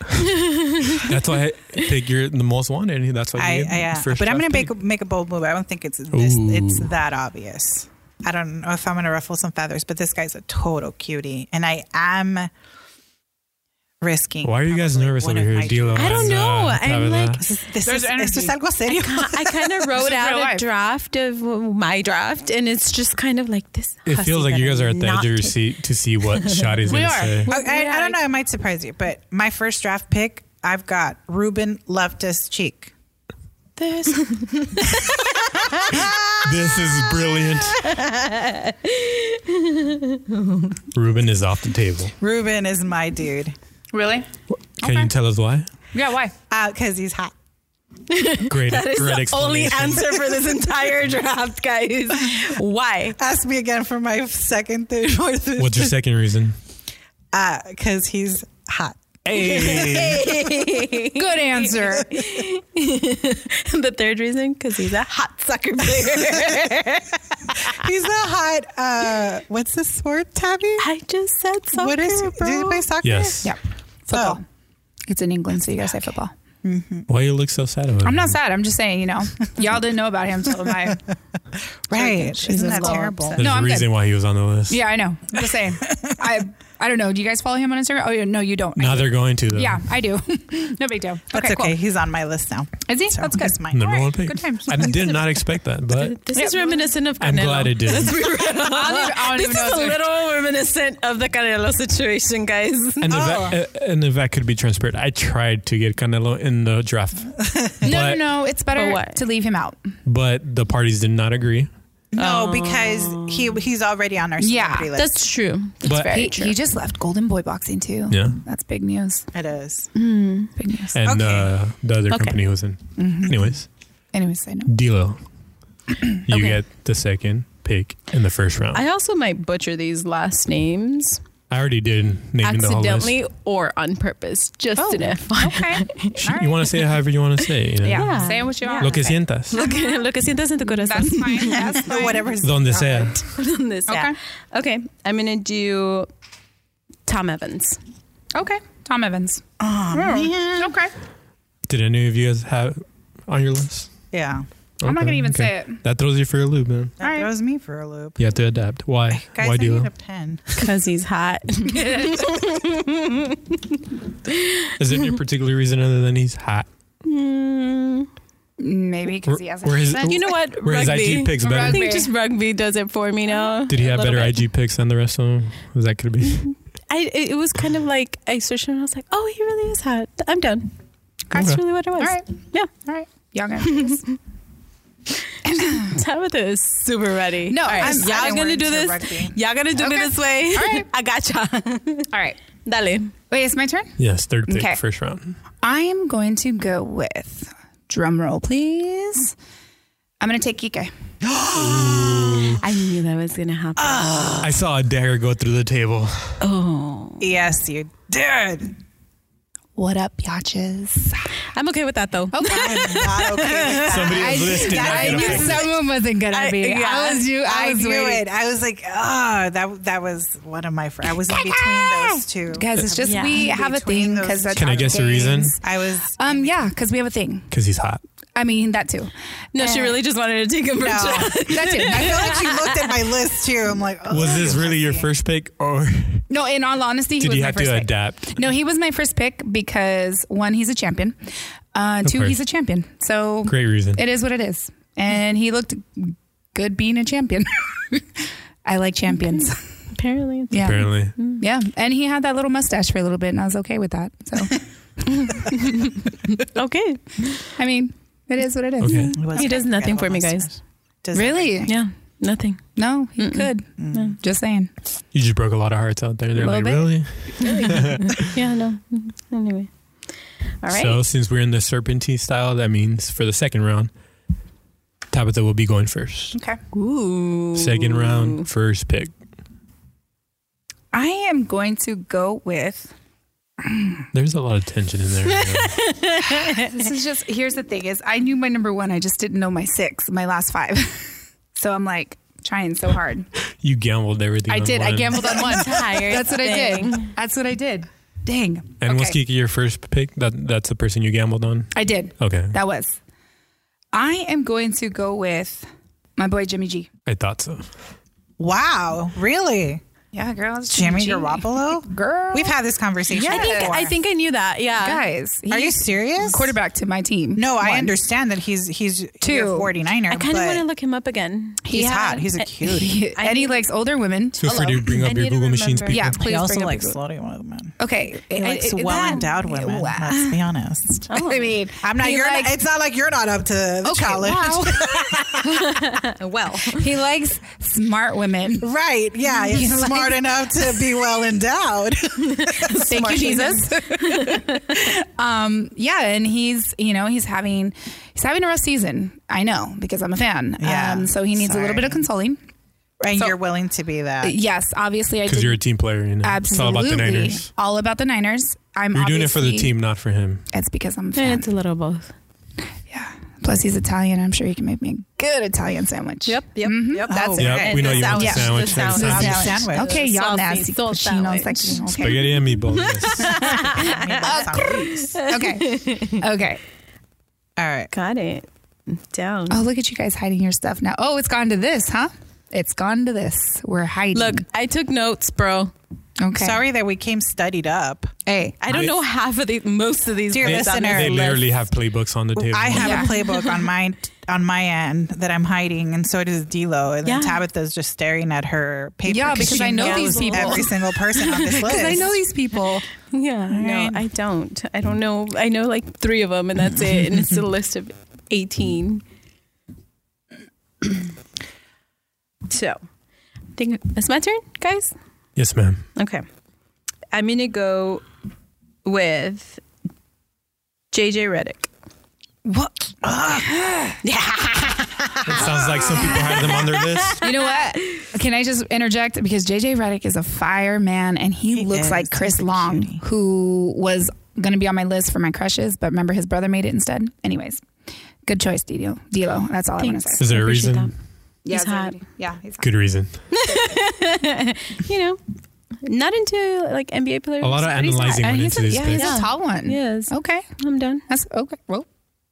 That's why I think you're the most wanted. That's why I, you I uh, but I'm going to make a, make a bold move. I don't think it's this, Ooh. it's that obvious. I don't know if I'm going to ruffle some feathers, but this guy's a total cutie, and I am risking. Why are you guys probably nervous one over of here, my- Dilo? I don't and, know. uh, I'm Tabitha? like- This, this There's is esto es energy. algo serio. I kind of wrote real out a life. draft of my draft, and it's just kind of like this. It hussy feels like you better guys are at the not edge of your take- seat to see what Shadi's We going to are. say. We're- I, I don't know. It might surprise you, but my first draft pick, I've got Ruben Leftist Cheek. This This is brilliant. Ruben is off the table. Ruben is my dude Really? Can you tell us why? Yeah. Why? because Uh, he's hot. Great, is great the only explanation. answer for this entire draft, guys. Why? Ask me again for my second, third, fourth. What's your second reason? Because he's hot. Hey, Good answer. the third reason, because he's a hot sucker player. He's a hot. Uh, what's the sport, Tabby? I just said soccer, what is? bro. Did you play soccer? yes. yeah. Football. Oh, It's in England, so you guys say football. Why you look so sad? About I'm it? not sad. I'm just saying, you know, y'all didn't know about him until I. right. She's Isn't a that little terrible? upset. There's No, a I'm good. reason why he was on the list. Yeah, I know. I'm just saying. I I don't know. Do you guys follow him on Instagram? Oh yeah, no, you don't. Now they're going to though. yeah, I do. no big deal. That's okay. He's on my list now. Cool. Is he? So That's good. that's mine. Number All right, one pick. good times. I did not expect that, but This is reminiscent of I'm Canelo. glad it did. I don't even, I don't This even know. is a what's- little reminiscent of the Canelo situation, guys. And if, Oh. that, and if that could be transparent, I tried to get Canelo in the draft, No, no, But- no. It's But better what? to leave him out. but the parties did not agree. Oh. No, because he he's already on our Yeah, celebrity list. That's true. That's But- very He, true. he just left Golden Boy Boxing too. Yeah. that's big news. It is. Big news. And uh, the other Okay. company he was in. Mm-hmm. Anyways, Anyways, I know. D'Lo, you Okay. get the second pick in the first round. I, I also might butcher these last names already did naming the whole list. accidentally or on purpose, just Oh, an FYI. Okay. Sh- You want to say it however you want to say. it, You know? Yeah. Yeah. Say what you want. Lo que sientas, Lo que- lo que sientas en tu corazón. That's fine. That's fine. Whatever's donde sea. On this, yeah. Okay. I'm going to do Tom Evans. Okay. Tom Evans. Mm. Okay. Did any of you guys have on your list? Yeah. I'm not Okay, gonna even okay. say it. That throws you for a loop, man. That right. throws me for a loop. You have to adapt. Why? Guys, Why I D'Lo? need a pen. Because he's hot. Is there any particular reason other than he's hot? Mm, Maybe because he has a Where his- accent. you know what? Were his IG picks better? I Rugby. think just rugby does it for me now. Did he a have little better bit. IG picks than the rest of them? Was that could be? I it, it was kind of like I searched him and I was like, oh, he really is hot. I'm done. That's Okay. really what it was. All right. Yeah. All right. Y'all gonna do this. Tabitha is super ready. No, All right. I'm- I didn't y'all gonna work do into this. rugby. Y'all gonna do Okay. me this way. All right. I gotcha. All right. Dale. Wait, it's my turn. Yes, third pick, Okay. first round. I am going to go with drum roll, please. I'm gonna take Kike. I knew that was gonna happen. I saw a dagger go through the table. oh. Yes, you did. What up, yatches? I'm okay with that though. I'm not okay with that. Somebody was listening. I might knew get offended. someone wasn't gonna I, be. yeah, I was you. I, was knew waiting. it. I was like, oh, that that was one of my friends. I was in between those two. Guys, it's just Yeah. we have a Between thing those because that's Can I our guess the reason? things. I was Um, yeah, because we have a thing. Because he's hot. I mean that too. No, she really just wanted to take a no. break. That's I it. feel like you looked at my list too. I'm like, oh, Was this really your first pick, or No, in all honesty, he did was you my have first to pick. adapt? No, he was my first pick because one, he's a champion. Uh, two, course. he's a champion. So Great reason. it is what it is, and he looked good being a champion. I like champions. Apparently, it's Yeah, Apparently, yeah, and he had that little mustache for a little bit, and I was okay with that. So okay. I mean, it is what it is. okay. was He does my nothing for me, grandma's guys. mustache. Does Really? Yeah, nothing. No, he Mm-mm. could. Just saying. You just broke a lot of hearts out there. They're Little like, bit. really? Yeah, no. Anyway, all right. So since we're in the serpentine style, that means for the second round, Tabitha will be going first. Okay. Ooh. Second round, first pick. I am going to go with. There's a lot of tension in there. This is just. Here's the thing: is I knew my number one, I just didn't know my six, my last five. so I'm like trying so hard. you gambled everything. I on did. I one. gambled on one. Tired. That's what I did. That's what I did. Dang. And was okay. Kiki your first pick? That that's the person you gambled on. I did. Okay, That was. I am going to go with my boy Jimmy G. I thought so. Wow, really? Yeah, girl. it's Jimmy G. Garoppolo? Girl. We've had this conversation. I think- before. I think I knew that. Yeah. guys. Are you he's serious? quarterback to my team? No, I One. understand that he's he's Two. You're a 49er. I kind of but want to look him up again. He's Yeah. hot. He's a cutie. He- and he likes older women. Feel free to bring I up your need to Google machines. remember. People. Yeah, please. he also bring up likes Google. slutty women. Okay, eh, He likes well endowed women. Let's be honest. I mean, I'm not. Oh, He You're likes, not, it's not like you're not up to the challenge, well, he likes smart women. right? Yeah, He he's likes- smart enough to be well endowed. Thank you, Jesus. um, yeah, and he's you know he's having he's having a rough season. I know because I'm a fan. Yeah, Um, so he needs a little bit of sorry. consoling. and So- you're willing to be that. Yes, obviously I Because did. you're a team player, you know. absolutely It's all about the Niners. all about the Niners. I'm You're doing it for the obviously- team, not for him. It's because I'm a fan. it's a little both. Plus he's Italian. I'm sure he can make me a good Italian sandwich. Mm-hmm. Yep. Mm-hmm. Yep. That's Oh, it. Yeah, we know you want the Yeah. sandwich. for The the sandwich. sandwich. Sandwich. Sandwich. Okay, y'all Saucy, nasty soul cappuccinos. Like, okay. Spaghetti and meatballs. yes. I mean, that sounds- okay. Okay. All right. Got it. Down. Oh, look at you guys hiding your stuff now. Oh, it's gone to this, huh? It's gone to this. We're hiding. Look, I took notes, bro. Okay. Sorry that we came studied up. Hey. I don't I- know half of these, most of these. Dear things on listener. They this literally list. have playbooks on the table. I have Yeah. a playbook on my on my end that I'm hiding, and so does D'Lo. And then Yeah. Tabitha's just staring at her paper. Yeah, 'cause because she I know knows these people. Every single person on this list. Because I know these people. Yeah. right. No, I don't. I don't know. I know like three of them, and that's it. And it's a list of eighteen. so, I think it's my turn, guys. yes, ma'am. Okay. I'm going to go with JJ Reddick. What? It sounds like some people had them on their list. You know what? Can I just interject? Because JJ Reddick is a fireman and he, He looks is. like Chris Long, who was going to be on my list for my crushes, but remember his brother made it instead? Anyways, good choice, Dilo. Dilo. That's all I want to Thanks. say. Is there a Appreciate reason? Yeah, He's it's hot. already- Yeah, he's hot. Good reason. You know, not into like NBA players. A lot of but he's analyzing hot. went And he's into a, these yeah, he's picks. a tall one. He is. Okay. I'm done. That's okay. Well,